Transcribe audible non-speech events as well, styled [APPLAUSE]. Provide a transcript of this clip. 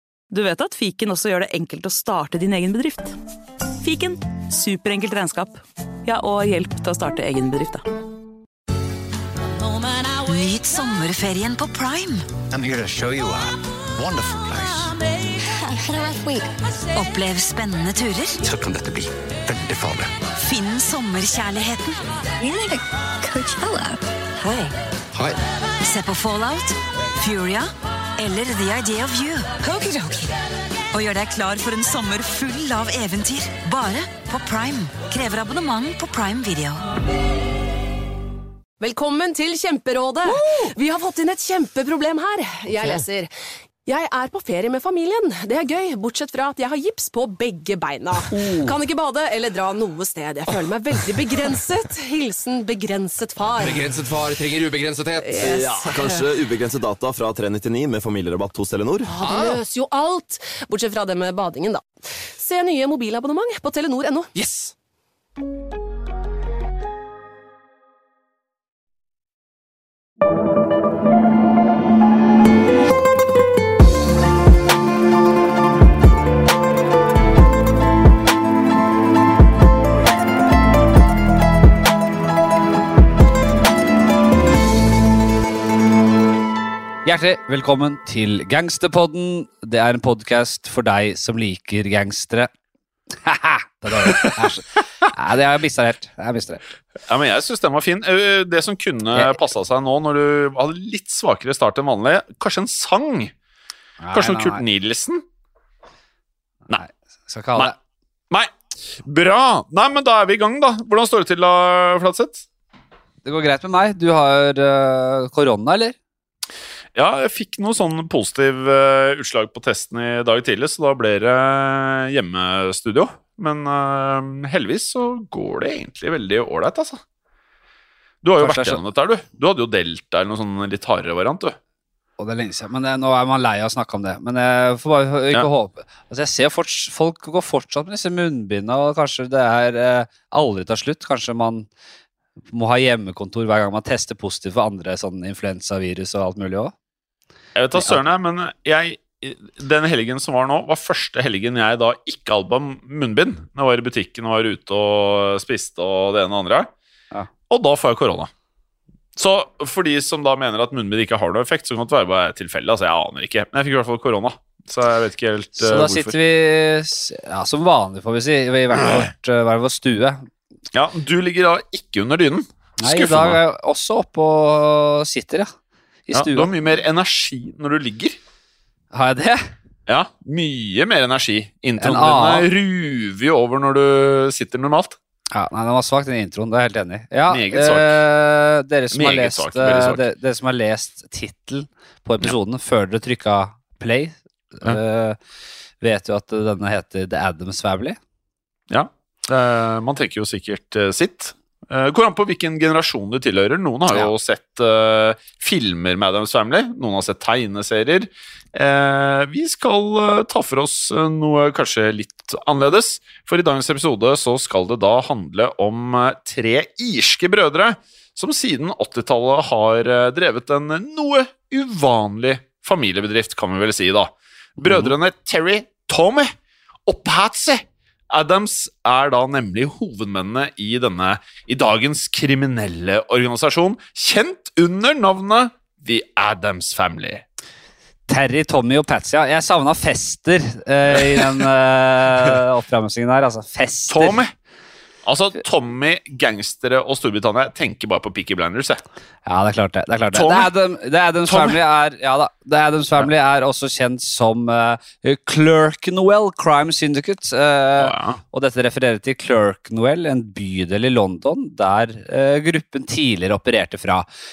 Du vet at fiken også gjør det enkelt å starte din egen bedrift? Fiken superenkelt regnskap. Ja, og hjelp til å starte egen bedrift, da. Nyt sommerferien på Prime. I'm here to show you a wonderful place. Had a rough week. Opplev spennende turer. Så kan dette bli veldig farlig. Finn sommerkjærligheten. You're like a Coachella. Hi. Hi. Se på Fallout, Furia eller The Idea of You. Og gjør deg klar for en sommer full av eventyr. Bare på Prime. Krever abonnement på Prime Video. Velkommen til Kjemperådet! Vi har fått inn et kjempeproblem her. Jeg leser. Jeg er på ferie med familien. Det er gøy, bortsett fra at jeg har gips på begge beina. Kan ikke bade eller dra noe sted. Jeg føler meg veldig begrenset. Hilsen begrenset far. Begrenset far trenger ubegrensethet. Yes. Ja, Kanskje ubegrenset data fra 399 med familierabatt hos Telenor? Ja, det løser jo alt! Bortsett fra det med badingen, da. Se nye mobilabonnement på telenor.no. Yes! Hjertelig velkommen til Gangsterpodden. Det er en podkast for deg som liker gangstere. Ha-ha! Det er. Er helt. Ja, men Jeg syns den var fin. Eh, Det som kunne passa seg nå, når du hadde litt svakere start enn vanlig, kanskje en sang? Kanskje noe Kurt nei, Nielsen? Nei. Skal ikke ha det. Nei. Bra! Nei, men da er vi i gang, da. Hvordan står det til da, Flatseth? Det går greit med meg. Du har øh, korona, eller? Ja, jeg fikk noe sånn positiv eh, utslag på testen i dag tidlig, så da ble det hjemmestudio. Men uh, heldigvis så går det egentlig veldig ålreit, altså. Du har jo Kanskje vært gjennom dette, du. Du hadde jo delta eller noe sånn litt hardere variant, du. Og det er lenge siden, men det, nå er man lei av å snakke om det. Men jeg får bare ikke Ja. håpe Altså Jeg ser forts, Folk går fortsatt med disse munnbindene, og kanskje det er eh, aldri tar slutt. Kanskje man må ha hjemmekontor hver gang man tester positivt for andre sånn influensavirus og alt mulig òg. Jeg vet da søren, jeg, men jeg, den helgen som var nå, var første helgen jeg da ikke hadde munnbind. Jeg var i butikken og var ute og spiste og det ene og det andre. Ja. Og da får jeg korona. Så for de som da mener at munnbind ikke har noe effekt, så kan det være bare tilfeldig. Altså, jeg aner ikke. Men jeg fikk i hvert fall korona. Så jeg vet ikke helt Så eh, da hvorfor. sitter vi ja, som vanlig, får vi si, i hvert vårt, eh, hver vår stue. Ja, Du ligger da ikke under dynen. Nei, i dag er jeg også oppe og sitter, ja. I Ja, du har mye mer energi når du ligger. Har jeg det? Ja, mye mer energi. Introen En din ruver jo over når du sitter normalt. Ja, nei, Den var svak, den introen. Det er jeg helt enig i. Ja, eh, dere som har lest, eh, dere, dere som har lest tittelen på episoden før dere trykka play, eh, vet jo at denne heter The Addams Family. Ja, eh, man tenker jo sikkert eh, sitt. Uh, går an på hvilken generasjon du tilhører. Noen har jo sett uh, filmer med Adams Family, noen har sett tegneserier. Uh, vi skal ta for oss noe kanskje litt annerledes, for i dagens episode så skal det da handle om tre irske brødre som siden 80-tallet har drevet en noe uvanlig familiebedrift, kan vi vel si, da. Brødrene Terry, Tommy og Patsy Adams er da nemlig hovedmennene i denne i dagens kriminelle organisasjon, kjent under navnet The Adams Family. Terry, Tommy og Patsy. Ja. Jeg savna Fester eh, i den uh, [LAUGHS] oppramsingen her. Altså, Fester. Tommy! Altså, Tommy, gangstere og Storbritannia tenker bare på Peaky Blinders, jeg. Ja, det er klart det. det, er klart det. Tommy. The, Adam, The Adams Tommy. Family er ja da, The Adams Family er også kjent som uh, Clerkenwell Crime Syndicate. eh, Ja. Og dette refererer til Clerkenwell, en bydel i London der uh, gruppen tidligere opererte fra.